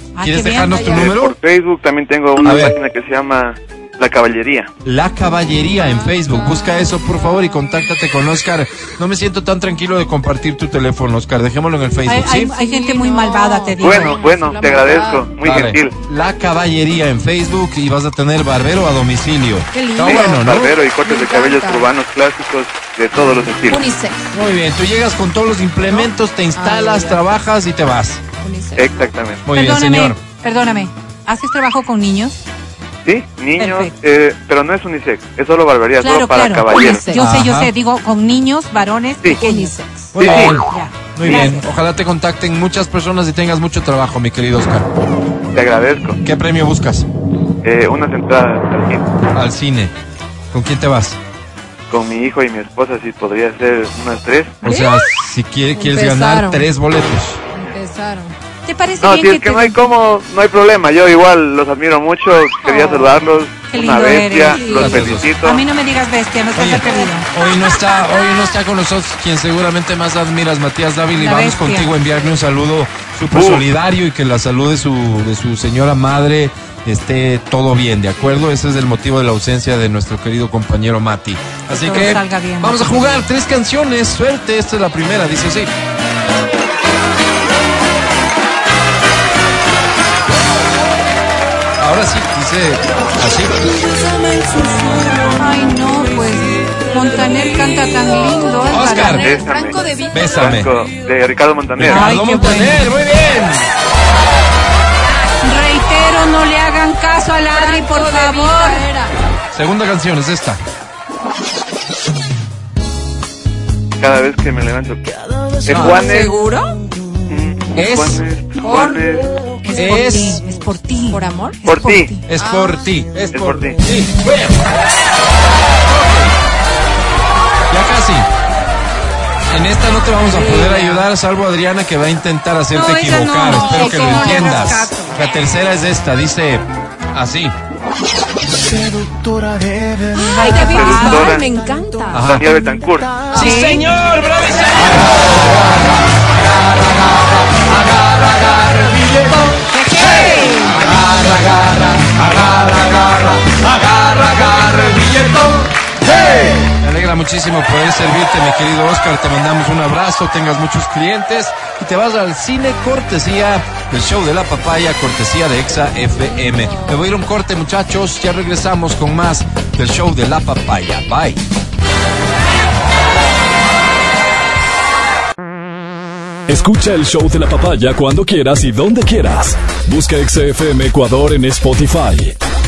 Ah, ¿Quieres qué bien, dejarnos tu vaya. eh, por número? Facebook también tengo una A ver. página que se llama La Caballería. La Caballería en Facebook. Busca eso, por favor, y contáctate con Oscar. No me siento tan tranquilo de compartir tu teléfono, Oscar. Dejémoslo en el Hay, Facebook, hay- ¿sí? hay gente muy no. malvada, te digo. Bueno, bueno, te agradezco. Muy Dale. gentil. La Caballería en Facebook y vas a tener barbero a domicilio. Qué lindo. Está bueno, ¿no? Barbero y cortes Me de cabellos encanta. urbanos clásicos de todos los estilos. Unisex. Muy bien, tú llegas con todos los implementos, te instalas, trabajas y te vas. Unisex. Eh, Exactamente. Muy bien, perdóname, señor. perdóname. ¿Haces trabajo con niños? Sí, niños, Perfecto. eh, pero no es unisex, es solo barbería, Claro, solo para claro. caballeros. Yo sé, yo Ajá. sé. Digo, con niños, varones, Sí. pequeños. Muy Sí, bien. sí. Ya. Muy Gracias. bien, ojalá te contacten muchas personas y tengas mucho trabajo, mi querido Oscar. Te agradezco. ¿Qué premio buscas? Eh, unas entradas al gym. Al cine. ¿Con quién te vas? con mi hijo y mi esposa si podría ser unas tres. O sea, si quiere- quieres ganar Empezaron. tres boletos. Empezaron. ¿Te parece No, bien si que, es que te- no hay como, no hay problema. Yo igual los admiro mucho, quería saludarlos, Oh, qué una lindo bestia, eres. los Gracias. felicito. A mí no me digas bestia, no estás Oye, perdido. hoy no está, hoy no está con nosotros quien seguramente más admiras, Matías Dávila, y La vamos bestia. contigo a enviarle un saludo súper Uh. solidario y que la salud de su, de su señora madre esté todo bien, ¿de acuerdo? Ese es el motivo de la ausencia de nuestro querido compañero Mati. Así todo que salga bien. vamos a jugar tres canciones, suerte, esta es la primera, dice así. Ahora sí, dice así. Ay, no, pues. Montaner canta tan lindo. ¿eh? Álvaro. Oscar. Bésame. Franco de Vita. Bésame. Franco de Ricardo Montaner. Ay, Ricardo qué Montaner, muy bien. Reitero, no le hagan caso a Larry, por favor. Segunda canción es esta. Cada vez que me levanto. Es Juanes. ¿Seguro? mm, Es- Juanes. Juanes. Es- Es, por ti, es por ti. ¿Por amor? Es Por ti. Es por ti. Ah. Es por ti. Sí. Muy bien. Ya casi. En esta no te vamos a poder ayudar, salvo Adriana que va a intentar hacerte No, esa no, equivocar. no, Espero que no, lo no, entiendas. no, no, La tercera es esta, dice así. Ay, David Seductora. Bisbal, me encanta. Ajá. Daniel Betancourt. Sí, señor, alegra muchísimo poder servirte, mi querido Oscar. Te mandamos un abrazo, tengas muchos clientes y te vas al cine cortesía del show de la papaya, cortesía de Exa FM. Me voy a ir a un corte, muchachos. Ya regresamos con más del show de la papaya. Bye. Escucha el show de la papaya cuando quieras y donde quieras. Busca XFM Ecuador en Spotify.